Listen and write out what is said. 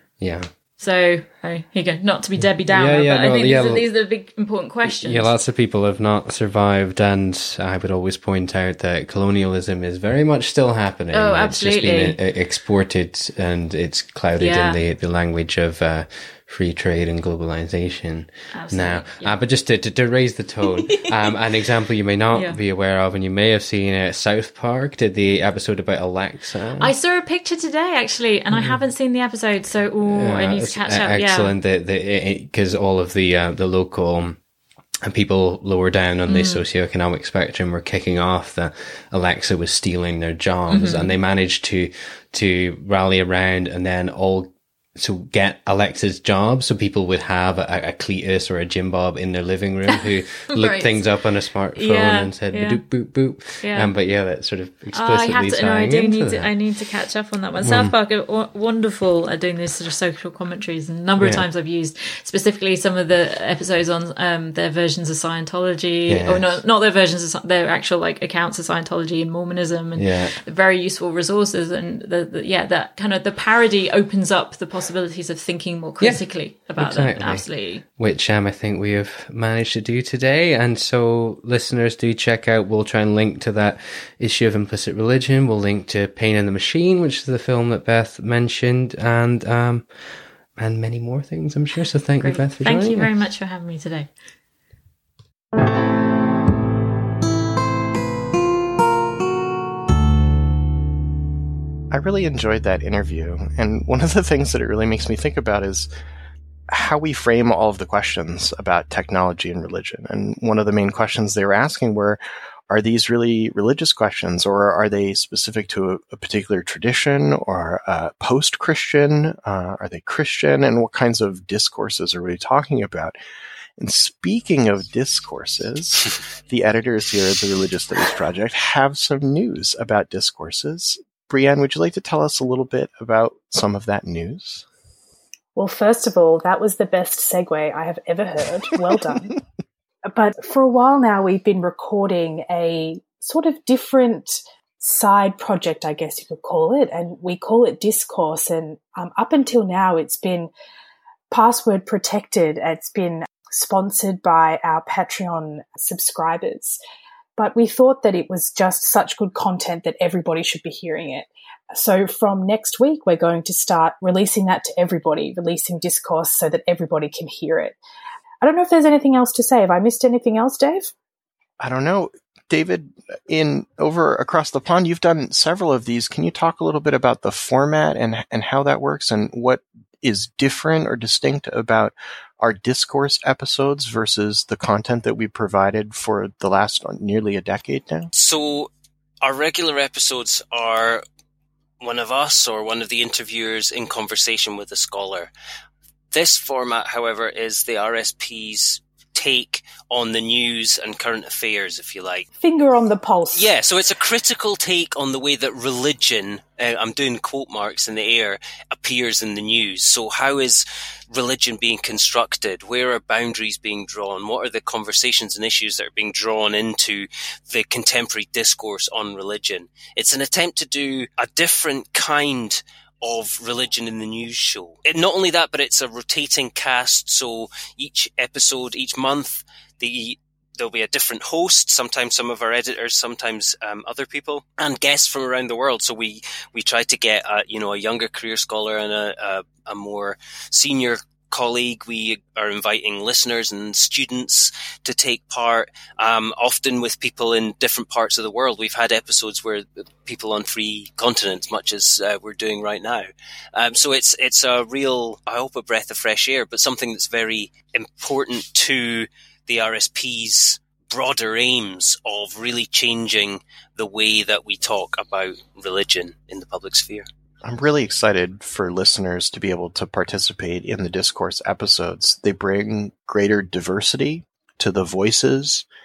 Yeah so here you go. Not to be Debbie Downer, yeah, yeah, but no, I think yeah, these, are, these, are, the big important questions. Yeah, lots of people have not survived, and I would always point out that colonialism is very much still happening. Oh, absolutely. It's just been exported, and it's clouded in the the language of uh, free trade and globalization Absolutely, now. Yeah. Uh, but just to, to, to, raise the tone, um, an example you may not yeah. be aware of, and you may have seen uh, South Park did the episode about Alexa. I saw a picture today actually, and mm. I mm-hmm. haven't seen the episode, so ooh, yeah, I need to catch up. Excellent, because all of the uh, the local and people lower down on the mm. socioeconomic spectrum were kicking off that Alexa was stealing their jobs, mm-hmm. and they managed to to rally around and then all to get Alexa's job. So people would have a, a Cletus or a Jim Bob in their living room who right. looked things up on a smartphone yeah, and said yeah. boop boop boop. Yeah. Um, but yeah, that's sort of explicitly oh, I have to, no, I do need to. I need to catch up on that one. Mm. South Park are wonderful at doing these sort of social commentaries. And a number of times I've used specifically some of the episodes on um, their versions of Scientology. Yes. Or not not their versions of their actual like accounts of Scientology and Mormonism and very useful resources. And the, the, yeah, that kind of the parody opens up the possibilities of thinking more critically yeah, about exactly. them. Absolutely. Which um, I think we have managed to do today. And so listeners do check out, we'll try and link to that issue of implicit religion. We'll link to Pain in the Machine, which is the film that Beth mentioned, and um, and many more things, I'm sure. So thank Great. you, Beth, for thank joining Thank you very much for having me today. Really enjoyed that interview. And one of the things that it really makes me think about is how we frame all of the questions about technology and religion. And one of the main questions they were asking were, are these really religious questions or are they specific to a, a particular tradition or uh, post Christian? Uh, are they Christian? And what kinds of discourses are we talking about? And speaking of discourses, the editors here at the Religious Studies Project have some news about discourses Breann, would you like to tell us a little bit about some of that news? Well, first of all, that was the best segue I have ever heard. Well done. but for a while now, we've been recording a sort of different side project, I guess you could call it, and we call it Discourse. And um, up until now, it's been password protected. It's been sponsored by our Patreon subscribers. But we thought that it was just such good content that everybody should be hearing it. So from next week, we're going to start releasing that to everybody, releasing discourse so that everybody can hear it. I don't know if there's anything else to say. Have I missed anything else, Dave? I don't know. David, in over across the pond, you've done several of these. Can you talk a little bit about the format and and how that works and what is different or distinct about our discourse episodes versus the content that we provided for the last nearly a decade now? So, our regular episodes are one of us or one of the interviewers in conversation with a scholar. This format, however, is the RSP's take on the news and current affairs, if you like. Finger on the pulse. Yeah, so it's a critical take on the way that religion, uh, I'm doing quote marks in the air, appears in the news. So how is religion being constructed? Where are boundaries being drawn? What are the conversations and issues that are being drawn into the contemporary discourse on religion? It's an attempt to do a different kind of religion in the news show. And not only that, but it's a rotating cast. So each episode, each month, the there'll be a different host. Sometimes some of our editors, sometimes um, other people, and guests from around the world. So we we try to get a, you know a younger career scholar and a, a, a more senior colleague. We are inviting listeners and students to take part, um, often with people in different parts of the world. We've had episodes where people on three continents, much as uh, we're doing right now. Um, so it's it's a real, I hope, a breath of fresh air, but something that's very important to the RSP's broader aims of really changing the way that we talk about religion in the public sphere. I'm really excited for listeners to be able to participate in the discourse episodes. They bring greater diversity to the voices